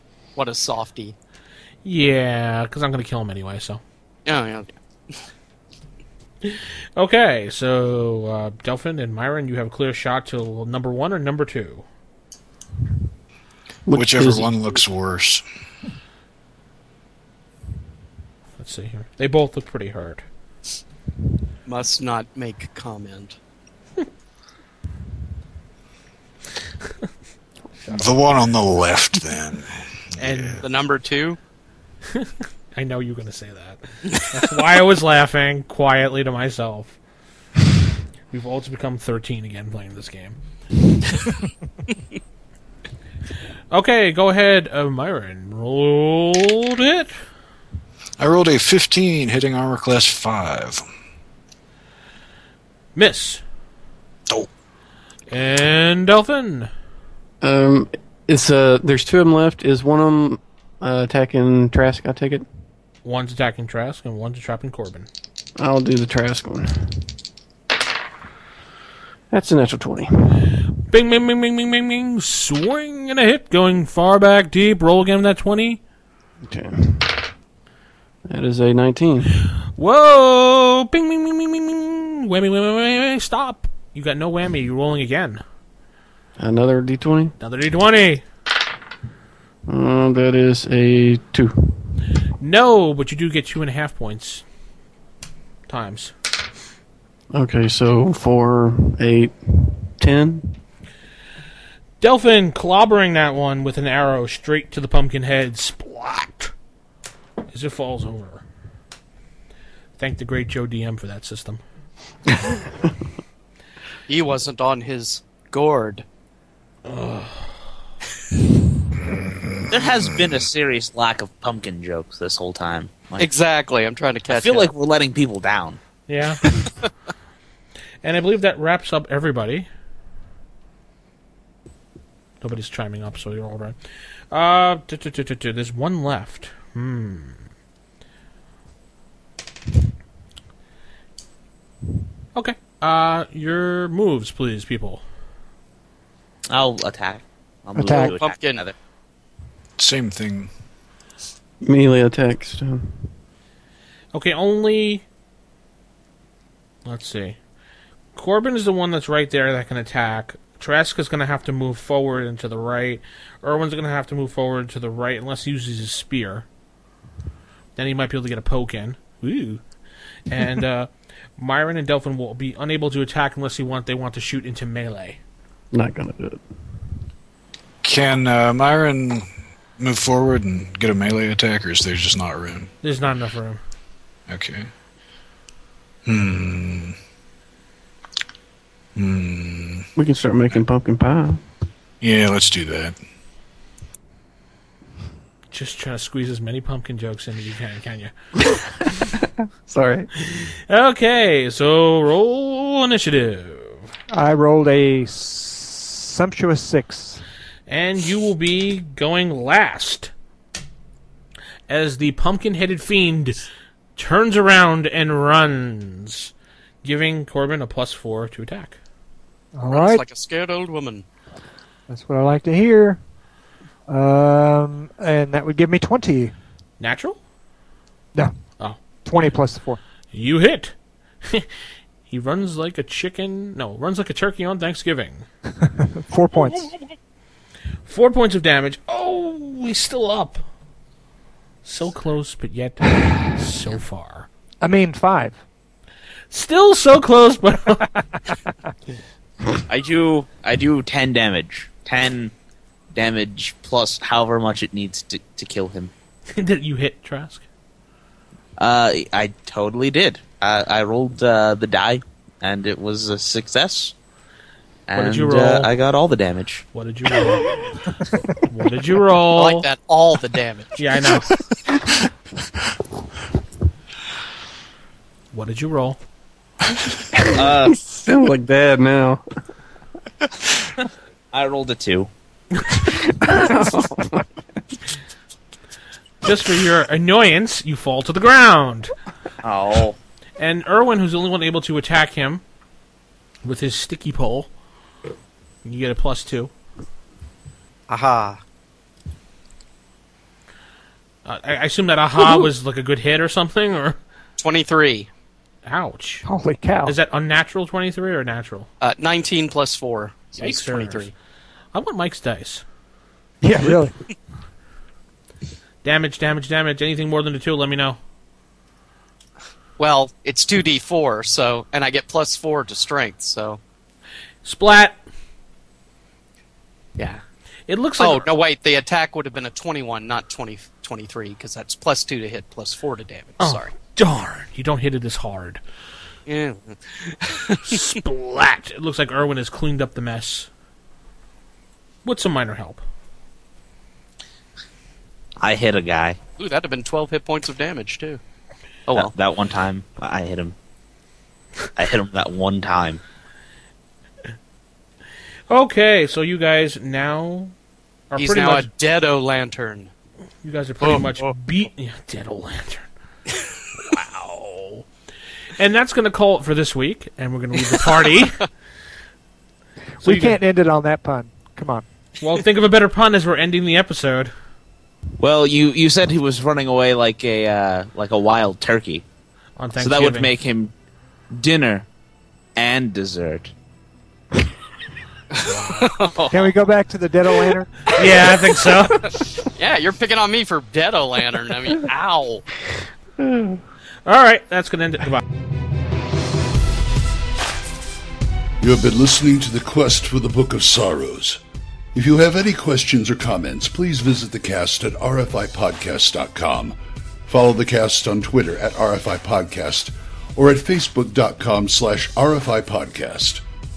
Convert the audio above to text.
What a softy. Yeah, because I'm gonna kill him anyway. So. Oh, yeah. Okay, so uh, Delphin and Myron, you have a clear shot to number one or number two. Looks Whichever busy. one looks worse. Let's see here. They both look pretty hurt. Must not make comment. The one on the left, then. And the number two? I know you're gonna say that. That's why I was laughing quietly to myself. We've all just become 13 again playing this game. okay, go ahead, uh, Myron. Rolled it. I rolled a 15, hitting armor class 5. Miss. Oh. And Delphin. Um, it's uh, there's two of them left. Is one of them uh, attacking Trask? I take it. One's attacking Trask and one's trapping Corbin. I'll do the Trask one. That's a natural twenty. Bing, bing, bing, bing, bing, bing, bing. Swing and a hit. Going far back, deep. Roll again with that 20. Okay. That is a nineteen. Whoa! Bing, bing, bing, bing, bing, bing. Whammy, whammy, whammy, whammy. Stop! You got no whammy. You're rolling again. Another D twenty. Another d20. Um, that is a two. No, but you do get two and a half points. Times. Okay, so four, eight, ten. Delphin clobbering that one with an arrow straight to the pumpkin head. Splat! As it falls over. Thank the great Joe DM for that system. He wasn't on his gourd. There has been a serious lack of pumpkin jokes this whole time. Like, Exactly. I'm trying to catch I feel him. like we're letting people down. Yeah. and I believe that wraps up everybody. Nobody's chiming up, so you're all right. Uh, tu- tu- tu- tu- tu, there's one left. Hmm. Okay. Uh, your moves, please, people. I'll attack. I'll move Attack. to Pumpkin. another. Same thing. Melee attacks. So. Okay, only. Let's see. Corbin is the one that's right there that can attack. Trask is going to have to move forward and to the right. Irwin's going to have to move forward to the right unless he uses his spear. Then he might be able to get a poke in. Ooh. And uh, Myron and Delphin will be unable to attack unless he want they want to shoot into melee. Not gonna do it. Can uh, Myron move forward and get a melee attack, or is there just not room? There's not enough room. Okay. Hmm. Hmm. We can start making pumpkin pie. Yeah, let's do that. Just trying to squeeze as many pumpkin jokes in as you can, can you? Sorry. Okay, so roll initiative. I rolled a s- sumptuous six. And you will be going last. As the pumpkin headed fiend turns around and runs, giving Corbin a plus four to attack. All Runs right, like a scared old woman. that's what I like to hear. Um, and that would give me twenty. Natural? Oh. Twenty plus the four. You hit. he runs like a chicken. No, runs like a turkey on Thanksgiving. Four points. Four points of damage. Oh, he's still up. So close, but yet so far. I mean five. Still so close, but I do I do ten damage. Ten damage plus however much it needs to, to kill him. that you hit Trask. Uh, I totally did. I, I rolled uh, the die, and it was a success. What did you And, uh, roll? I got all the damage. What did you roll? what did you roll? I like that. All the damage. Yeah, I know. what did you roll? Uh, Sounds like dad now. I rolled a two. Just for your annoyance, you fall to the ground. Oh, And Erwin, who's the only one able to attack him with his sticky pole, you get a plus two. Aha. Uh, I, I assume that aha was like a good hit or something, or 23. ouch. Holy cow! Is that unnatural 23 or natural? Uh, 19 plus 4. So it's Yikes. 23. I want Mike's dice. yeah, really. Damage, damage, damage. Anything more than a two, let me know. Well, it's 2d4, so, and I get plus 4 to strength, so, Splat. yeah. It looks like. Oh, no, wait, the attack would have been a 21, not 20, 23, because that's plus 2 to hit, plus 4 to damage. Oh, Sorry. Darn. You don't hit it this hard. Yeah. Splat. It looks like Erwin has cleaned up the mess. With some minor help. I hit a guy Ooh, that'd have been 12 hit points of damage, too. Oh, that, well. that one time. I hit him. I hit him that one time. Okay, so you guys now are He's pretty now much a dead o lantern. You guys are pretty Oh, much oh. beat. Yeah, dead old lantern. wow. And that's going to call it for this week, and we're going to leave the party. we you can- can't end it on that pun. Come on. well, think of a better pun as we're ending the episode. Well, you, you said he was running away like a uh, like a wild turkey, On so Thanksgiving. that would make him dinner and dessert. Oh. Can we go back to the dead old lantern? Yeah, I think so. Yeah, you're picking on me for dead o lantern. I mean, ow. All right, that's going to end it. Goodbye. You have been listening to The Quest for the Book of Sorrows. If you have any questions or comments, please visit the cast at rfipodcast.com. Follow the cast on Twitter at rfipodcast or at facebook.com slash rfipodcast.